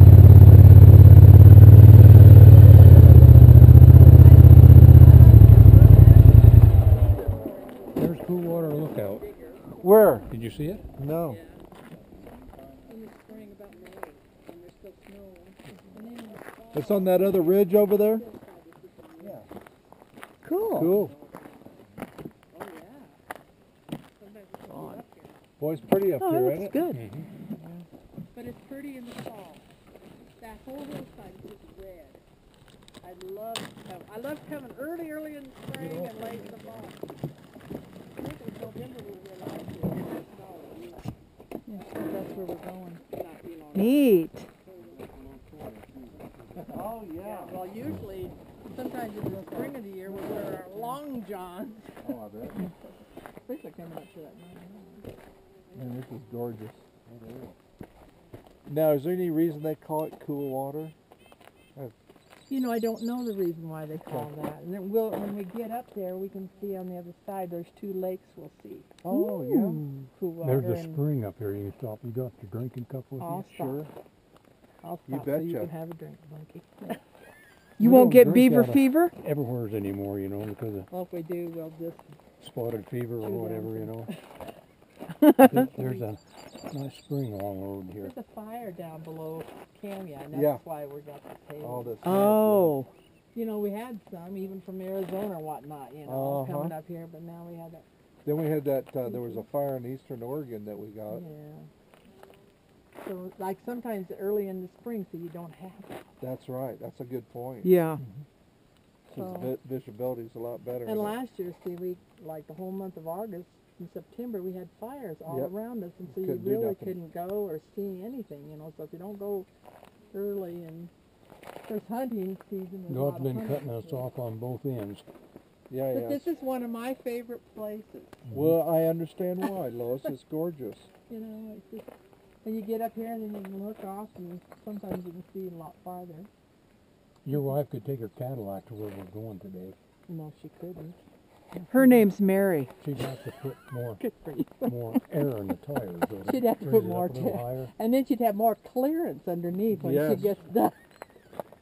cool water lookout. Where? Did you see it? No. In the spring about May, when there's still snow. And then in the fall, It's on that other ridge over there? Cool. Cool. oh yeah. Sometimes it's cold up here. Boy, it's pretty up Oh, here, that ain't it? good. Mm-hmm. But it's pretty in the fall. That whole hillside is just red. I love coming. I love coming early, early in the spring and late in the fall. I think it was November we were last year. It was snow. Yeah, so that's where we're going. Not be long. Neat. Oh, Yeah, well, usually, sometimes in the spring of the year, we wear our long johns. Oh, I bet. Especially coming up to that mountain. Man, this is gorgeous. Now, is there any reason they call it cool water? You know, I don't know the reason why they call that. And then we'll, when we get up there, we can see on the other side, there's two lakes we'll see. Oh, Ooh. Cool water There's a spring up here. You stop. You got your drinking cup with I'll you? stop. Sure. I'll You stop so you can have a drink, Bunky. You We won't get beaver fever? Everywhere's anymore, you know, because of Well, if we do, we'll just, spotted fever or whatever, you know. There's a nice spring along the road here. there's a fire down below Kamiah, and that's Yeah. why we got the table. All this. Oh. You know, we had some, even from Arizona or whatnot, you know, Uh-huh. coming up here, but now we have that, Then we had that, uh, there was a fire in eastern Oregon that we got. yeah. So, like, sometimes early in the spring, so you don't have it. That's right. That's a good point. Yeah. Since So- vi- visibility's a lot better. And last year, see, we, like, the whole month of August and September, we had fires all Yep. around us, and so you Couldn't do really couldn't go or see anything, you know, so if you don't go early and, there's hunting season. there's a lot God's of been cutting us season. off on both ends. Yeah, But yeah. this is one of my favorite places, mm-hmm. Well, I understand why, Lois. It's gorgeous. you know, it's just, when you get up here and then you can look off and sometimes you can see a lot farther. Your wife could take her Cadillac to where we're going today. No, she couldn't. Her name's Mary. She'd have to put more Good for you. more air in the tires. though, She'd have to raise put it more up a little ta- higher. And then she'd have more clearance underneath when Yes. she gets done.